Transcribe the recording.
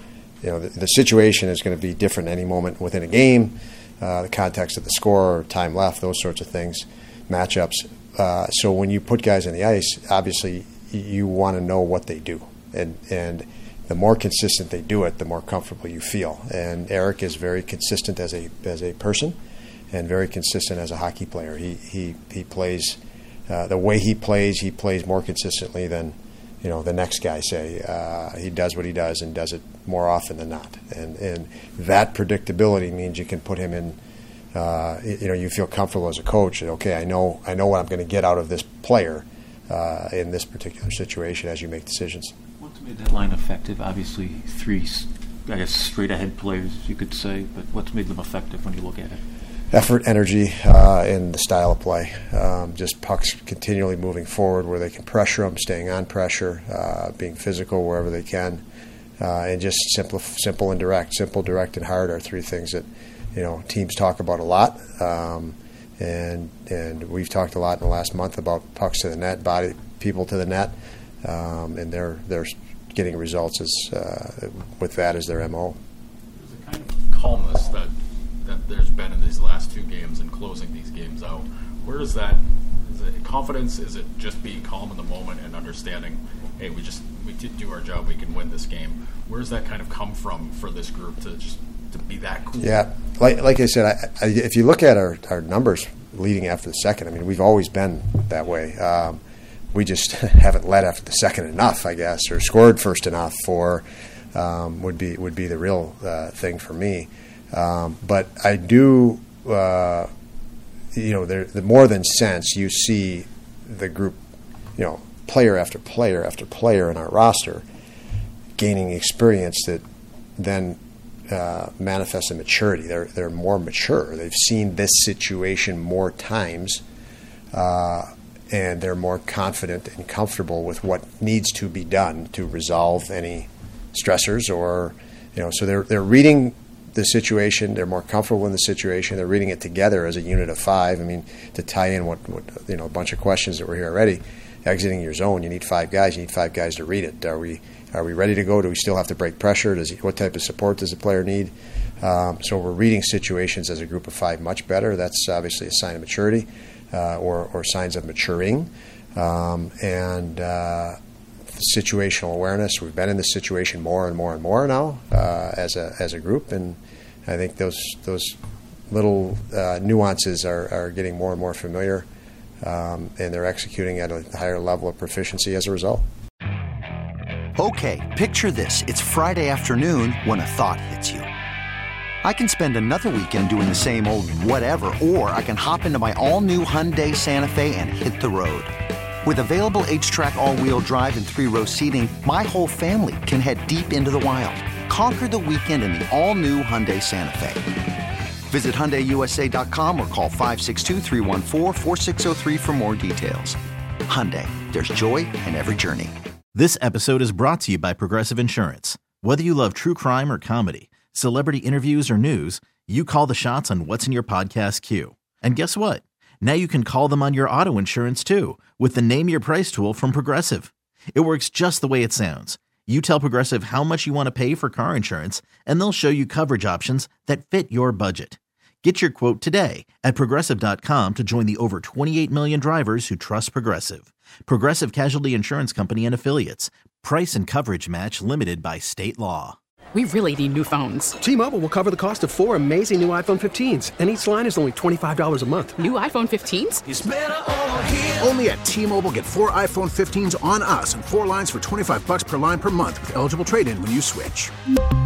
you know, the, the situation is going to be different any moment within a game, uh, the context of the score, time left, those sorts of things, matchups. Uh, so when you put guys on the ice, obviously you want to know what they do, and and the more consistent they do it, the more comfortable you feel. And Eric is very consistent as a as a person, and very consistent as a hockey player. He he he plays uh, the way he plays. He plays more consistently than you know the next guy. Say uh, he does what he does and does it more often than not. And and that predictability means you can put him in. Uh, you know, you feel comfortable as a coach. And, okay, I know I know what I'm going to get out of this player uh, in this particular situation as you make decisions. What's made that line effective? Obviously, three, I guess, straight ahead players, you could say, but what's made them effective when you look at it? Effort, energy, uh, and the style of play. Um, just pucks continually moving forward where they can pressure them, staying on pressure, uh, being physical wherever they can, uh, and just simple, simple and direct. Simple, direct, and hard are three things that you know teams talk about a lot. Um, and and we've talked a lot in the last month about pucks to the net, body people to the net, um, and they're they're getting results as uh, with that as their mo. There's a kind of calmness that that there's been in these last two games and closing these games out. Where is that? Is it confidence? Is it just being calm in the moment and understanding? Hey, we just we did do our job. We can win this game. Where does that kind of come from for this group to just to be that cool. Yeah, like like I said, I, I, if you look at our, our numbers leading after the second, I mean, we've always been that way. Um, we just haven't led after the second enough, I guess, or scored first enough. For um, would be would be the real uh, thing for me. Um, but I do, uh, you know, there, the more than sense you see the group, you know, player after player after player in our roster gaining experience that then uh, manifest a maturity. They're they're more mature. They've seen this situation more times, uh, and they're more confident and comfortable with what needs to be done to resolve any stressors or you know. So they're they're reading the situation. They're more comfortable in the situation. They're reading it together as a unit of five. I mean, to tie in what, what you know a bunch of questions that were here already. Exiting your zone, you need five guys. You need five guys to read it. Are we are we ready to go? Do we still have to break pressure? Does he, what type of support does the player need? Um, so we're reading situations as a group of five much better. That's obviously a sign of maturity uh, or, or, signs of maturing. Um, and uh, situational awareness. We've been in this situation more and more and more now uh, as a as a group, and I think those those little uh, nuances are, are getting more and more familiar, um, and they're executing at a higher level of proficiency as a result. Okay, picture this. It's Friday afternoon when a thought hits you. I can spend another weekend doing the same old whatever, or I can hop into my all new Hyundai Santa Fe and hit the road. With available HTRAC, all wheel drive, and three row seating, my whole family can head deep into the wild. Conquer the weekend in the all new Hyundai Santa Fe. Visit HyundaiUSA.com or call 562 for more details. Hyundai, there's joy in every journey. This episode is brought to you by Progressive Insurance. Whether you love true crime or comedy, celebrity interviews or news, You call the shots on what's in your podcast queue. And guess what? Now you can call them on your auto insurance too with the Name Your Price tool from Progressive. It works just the way it sounds. You tell Progressive how much you want to pay for car insurance, and they'll show you coverage options that fit your budget. Get your quote today at progressive.com to join the over 28 million drivers who trust Progressive. Progressive Casualty Insurance Company and Affiliates. Price and coverage match limited by state law. We really need new phones. T Mobile will cover the cost of four amazing new iPhone 15s, and each line is only $25 a month. New iPhone 15s? Only at T Mobile get four iPhone 15s on us and four lines for 25 bucks per line per month with eligible trade in when you switch.